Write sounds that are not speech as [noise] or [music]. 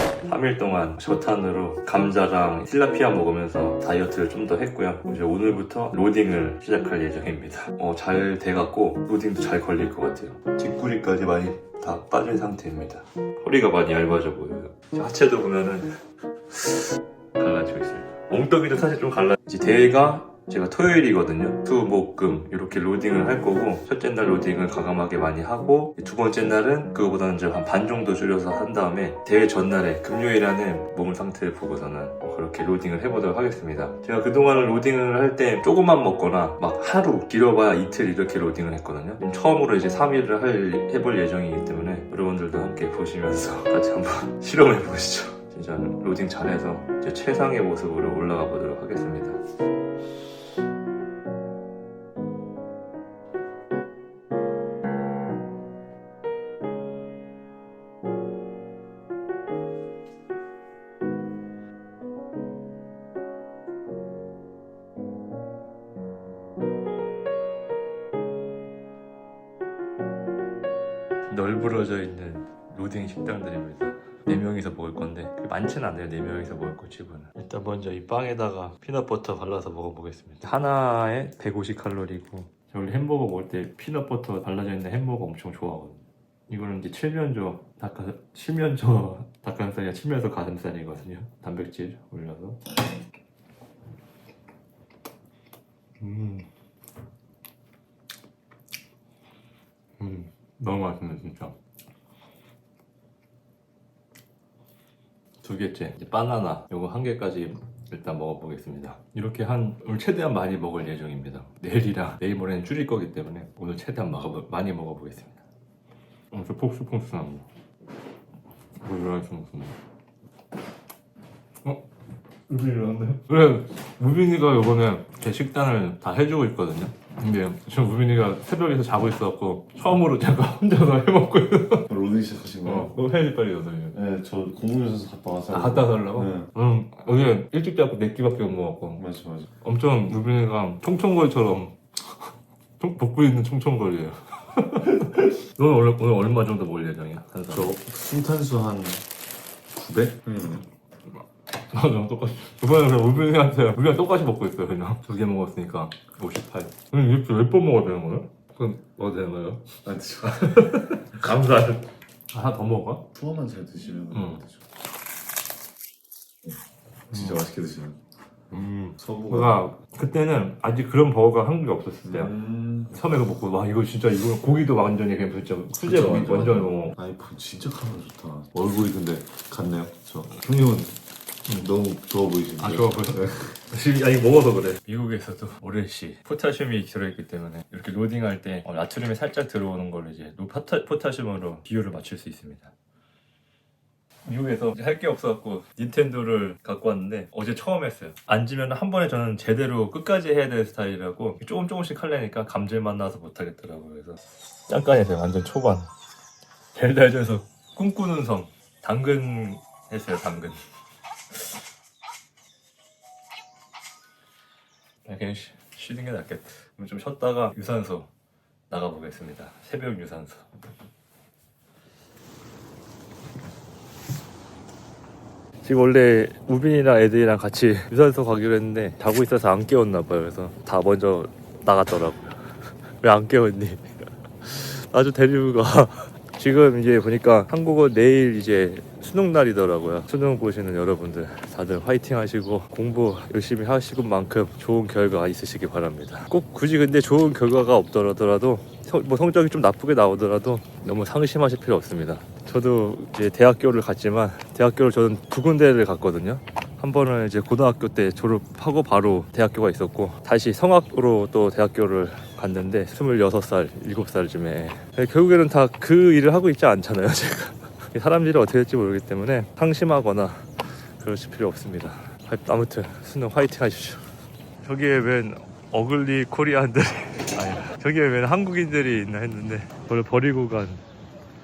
3일 동안 저탄으로 감자랑 tilapia 먹으면서 다이어트를 좀 더 했고요. 이제 오늘부터 로딩을 시작할 예정입니다. 어, 잘 돼갖고 로딩도 잘 걸릴 것 같아요. 뒷구리까지 많이 다 빠진 상태입니다. 허리가 많이 얇아져 보여요. 하체도 보면은 갈라지고 있어요 엉덩이도 사실 좀 갈라 이제 대회가 제가 토요일이거든요. 수, 목, 금 이렇게 로딩을 할 거고 첫째 날 로딩을 과감하게 많이 하고 두 번째 날은 그거보다는 이제 한반 정도 줄여서 한 다음에 대회 전날에 금요일에는 몸 상태를 보고서는 뭐 그렇게 로딩을 해보도록 하겠습니다. 제가 그동안 로딩을 할 때 조금만 먹거나 막 하루 길어봐야 이틀 이렇게 로딩을 했거든요. 처음으로 이제 3일을 할, 해볼 예정이기 때문에 여러분들도 함께 보시면서 [laughs] 같이 한번 [laughs] 실험해 보시죠. 진짜 로딩 잘해서 이제 최상의 모습으로 올라가 보도록 하겠습니다. 널브러져 있는 로딩 식당들입니다. 4명이서 먹을 건데 많지는 않아요. 4명이서 먹을 거 치고는. 일단 먼저 이 빵에다가 피넛버터 발라서 먹어보겠습니다. 하나에 150칼로리고 원래 햄버거 먹을 때 피넛버터 발라져 있는 햄버거 엄청 좋아하거든요. 이거는 이제 칠면조 닭가 칠면조 [laughs] 닭가슴살이야 칠면조 가슴살이거든요. 단백질 올려서. 음. 음. 너무 맛있네 진짜. 두 개째. 이제 바나나 요거 한 개까지 일단 먹어보겠습니다. 이렇게 한 오늘 최대한 많이 먹을 예정입니다. 내일이랑 내일 모레는 줄일 거기 때문에 오늘 최대한 먹어, 많이 먹어보겠습니다. 엄청 폭수폭수합니다 뭐라 했습니다 어? 우빈이 일어났네? 그래 우빈이가 요번에 제 식단을 다 해주고 있거든요 근데 지금 우빈이가 새벽에서 자고 있어갖고 처음으로 제가 [laughs] 혼자서 해먹고 있어 로딩 시작하신 거예요? 어, 너 해야지 빨리 여덟 네, 저 공공연에서 갔다 와서 아, 갔다 살라고? 네, 응, 어제 일찍 자고 네 끼밖에 못 먹었고 맞아 맞아 엄청 유빈이가 총총거리처럼 [laughs] 총, 복부 있는 총총거리예요 [laughs] 너는 오늘, 오늘 얼마 정도 먹을 예정이야? 한 저? 순탄수 한 900? 응 나도 똑같이 이번에 그냥 우빈이한테 우리랑 똑같이 먹고 있어요 그냥. 두 개 먹었으니까. 58 그럼 이렇게 몇번 먹어야 되는 거예요? 그럼 뭐 되는 거예요? [laughs] 아 드셔. 감사해 하나 더 먹어? 투어만 잘 드시면 응. 되죠. 진짜 맛있게 드시는 음. 서부가. 그러니까 그때는 아직 그런 버거가 한국에 없었을 때야. 음... 처음에 그거 먹고 와 이거 진짜 이거 고기도 완전히 그냥 진짜 수제 그쵸, 고기 완전. 맞아. 뭐 아이폰 진짜 카메라 좋다. 얼굴이 근데 같네요. 저 형님은 너무 좋아 보이시는데 아, 좋아 보여? 지금 [laughs] 아니 먹어서 그래. 미국에서도 오레시 포타슘이 들어있기 때문에 이렇게 로딩할 때 어, 나트륨이 살짝 들어오는 걸 이제 노 포타, 포타슘으로 비율을 맞출 수 있습니다. 미국에서 할 게 없어갖고 닌텐도를 갖고 왔는데 어제 처음 했어요. 앉으면 한 번에 저는 제대로 끝까지 해야 되는 스타일이라고 조금 조금씩 하려니까 감질맛 나서 못하겠더라고요. 그래서 짱깐했어요. 완전 초반. 벨다에서 꿈꾸는 섬 당근 했어요. 당근. 그냥 쉬, 쉬는 게 낫겠다. 그럼 좀 쉬었다가 유산소 나가보겠습니다. 새벽 유산소. 지금 원래 우빈이랑 애들이랑 같이 유산소 가기로 했는데 자고 있어서 안 깨웠나 봐요. 그래서 다 먼저 나갔더라고요. [laughs] 왜 안 깨웠니? 나좀 데리고 가. 지금 이제 보니까 한국어 내일 이제 수능 날이더라고요. 수능 보시는 여러분들 다들 화이팅 하시고 공부 열심히 하시는 만큼 좋은 결과 있으시기 바랍니다. 꼭 굳이 근데 좋은 결과가 없더라도 성, 뭐 성적이 좀 나쁘게 나오더라도 너무 상심하실 필요 없습니다. 저도 이제 대학교를 갔지만 대학교를 저는 두 군데를 갔거든요. 한 번은 이제 고등학교 때 졸업하고 바로 대학교가 있었고 다시 성악으로 또 대학교를 갔는데 26살, 7살쯤에 결국에는 다 그 일을 하고 있지 않잖아요 [laughs] 제가 사람들이 어떻게 될지 모르기 때문에 상심하거나 그러실 필요 없습니다. 아무튼 수능 화이팅 하십시오. 저기에 웬 어글리 코리안들이 [laughs] 아니 저기에 웬 한국인들이 있나 했는데 저를 버리고 간